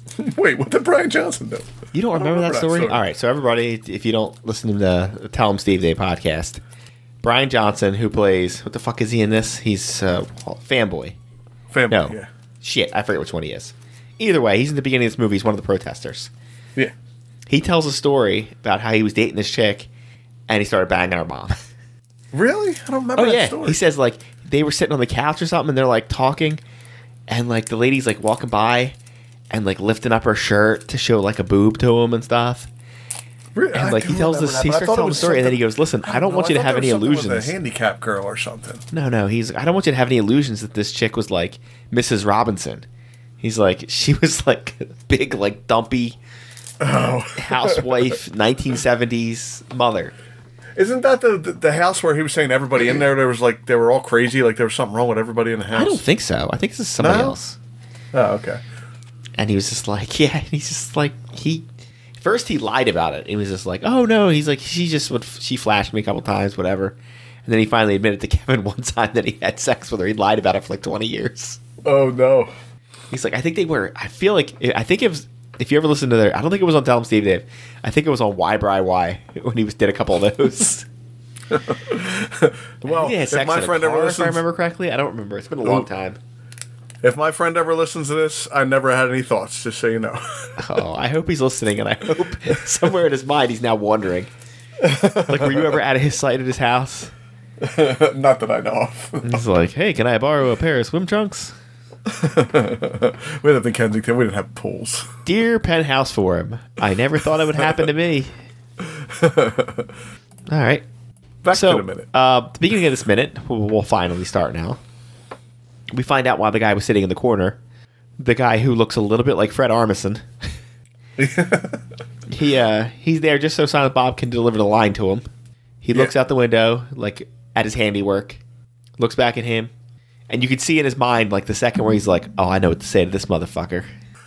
Wait, what did Brian Johnson do? You don't remember, remember that that story? story. All right, so everybody, if you don't listen to the Tell 'em Steve Day podcast, Brian Johnson, who plays what the fuck is he in this? He's uh, fanboy. Family. No. Yeah. Shit, I forget which one he is. Either way, he's in the beginning of this movie. He's one of the protesters. Yeah. He tells a story about how he was dating this chick and he started banging her mom. Really? I don't remember Oh, that yeah. story. He says, like, they were sitting on the couch or something and they're, like, talking. And, like, the lady's, like, walking by and, like, lifting up her shirt to show, like, a boob to him and stuff. Re- I And, like, do he tells remember this, that, he but I starts thought it telling the was story and then he something- goes, listen, I don't No, want you to thought have there any was something with illusions. A handicap girl or something. No, no, he's like, I don't want you to have any illusions that this chick was like Mrs. Robinson. He's like, she was like big, like dumpy Oh. housewife, 1970s mother. Isn't that the, the the house where he was saying everybody in there? There was like they were all crazy. Like there was something wrong with everybody in the house. I don't think so. I think this is somebody No? else. Oh, okay. And he was just like, yeah. And he's just like, he first he lied about it. He was just like, oh no. He's like, she just would, she flashed me a couple times, whatever. And then he finally admitted to Kevin one time that he had sex with her. He lied about it for like 20 years. Oh no. He's like, I think they were. I feel like I think it was. If you ever listen to their, I don't think it was on Tell 'em Steve Dave. I think it was on Why Bry Why when he was did a couple of those. Well, yeah, if my friend ever if I listens, remember correctly, I don't remember. It's been a long time. if my friend ever listens to this, I never had any thoughts. Just so you know. Oh, I hope he's listening, and I hope somewhere in his mind he's now wondering. Like, were you ever out of his sight at his house? Not that I know of. And he's like, hey, can I borrow a pair of swim trunks? we lived in Kensington. We didn't have pools. Dear penthouse forum, I never thought it would happen to me. All right. Back So, to the minute. uh, the beginning of this minute, we'll we'll finally start now. We find out why the guy was sitting in the corner. The guy who looks a little bit like Fred Armisen. he uh, he's there just so Silent Bob can deliver the line to him. He looks Yeah. out the window, like at his handiwork, looks back at him, and you can see in his mind, like the second where he's like, "Oh, I know what to say to this motherfucker,"